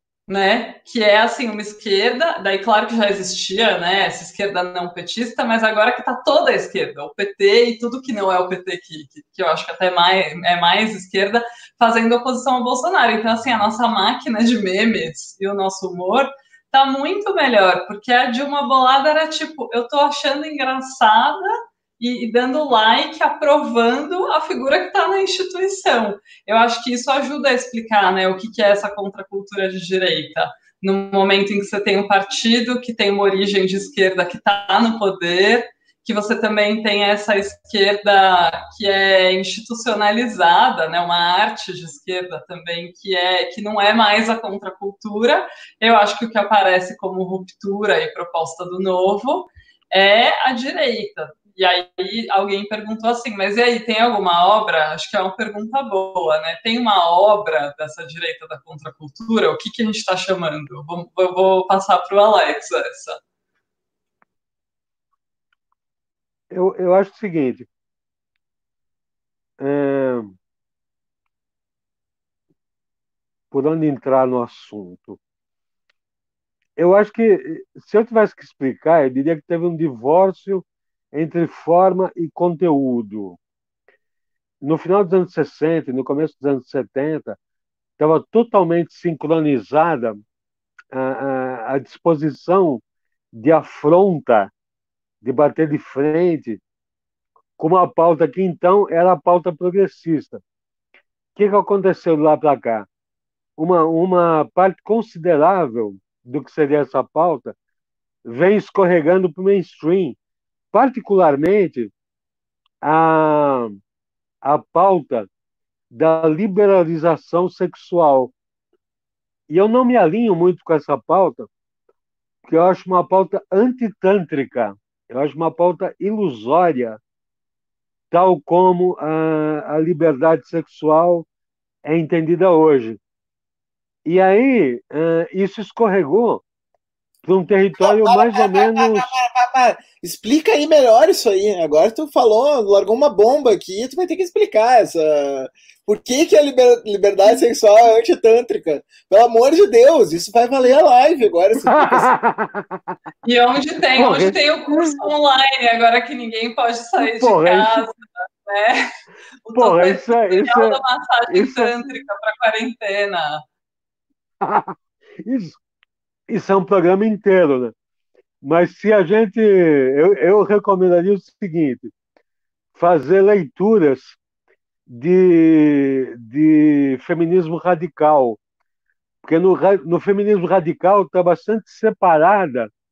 né? Que é assim uma esquerda, daí claro que já existia, né? Essa esquerda não petista, mas agora que tá toda a esquerda, o PT e tudo que não é o PT que, que, que eu acho que até mais, é mais esquerda, fazendo oposição ao Bolsonaro. Então assim a nossa máquina de memes e o nosso humor tá muito melhor, porque a Dilma Bolada era tipo, eu tô achando engraçada e, e dando like, aprovando a figura que está na instituição. Eu acho que isso ajuda a explicar né, o que, que é essa contracultura de direita. No momento em que você tem um partido que tem uma origem de esquerda que está no poder, que você também tem essa esquerda que é institucionalizada, né, uma arte de esquerda também que é que não é mais a contracultura. Eu acho que o que aparece como ruptura e proposta do novo é a direita. E aí alguém perguntou assim, mas e aí, tem alguma obra? Acho que é uma pergunta boa, né? Tem uma obra dessa direita da contracultura? O que, que a gente está chamando? Eu vou, eu vou passar para o Alex essa. Eu, eu acho o seguinte. É... Por onde entrar no assunto? Eu acho que, se eu tivesse que explicar, eu diria que teve um divórcio entre forma e conteúdo. No final dos anos 60 e no começo dos anos 70, estava totalmente sincronizada a, a, a disposição de afronta, de bater de frente, com uma pauta que então era a pauta progressista. O que, que aconteceu lá para cá? Uma, uma parte considerável do que seria essa pauta vem escorregando para o mainstream, particularmente a, a pauta da liberalização sexual. E eu não me alinho muito com essa pauta, porque eu acho uma pauta antitântrica, eu acho uma pauta ilusória, tal como a, a liberdade sexual é entendida hoje. E aí, uh, isso escorregou para um território mais ou menos. Explica aí melhor isso aí. Agora tu falou, largou uma bomba aqui, tu vai ter que explicar essa. Por que, que a liber... liberdade sexual é antitântrica? Pelo amor de Deus, isso vai valer a live agora. e onde tem, Porra, onde tem o curso online, agora que ninguém pode sair Porra, de casa. Isso... Né? O Porra, isso é, isso é, da massagem isso... É tântrica para quarentena. isso, isso é um programa inteiro, né? Mas se a gente. Eu, eu recomendaria o seguinte: fazer leituras de, de feminismo radical. Porque no, no feminismo radical está bastante separada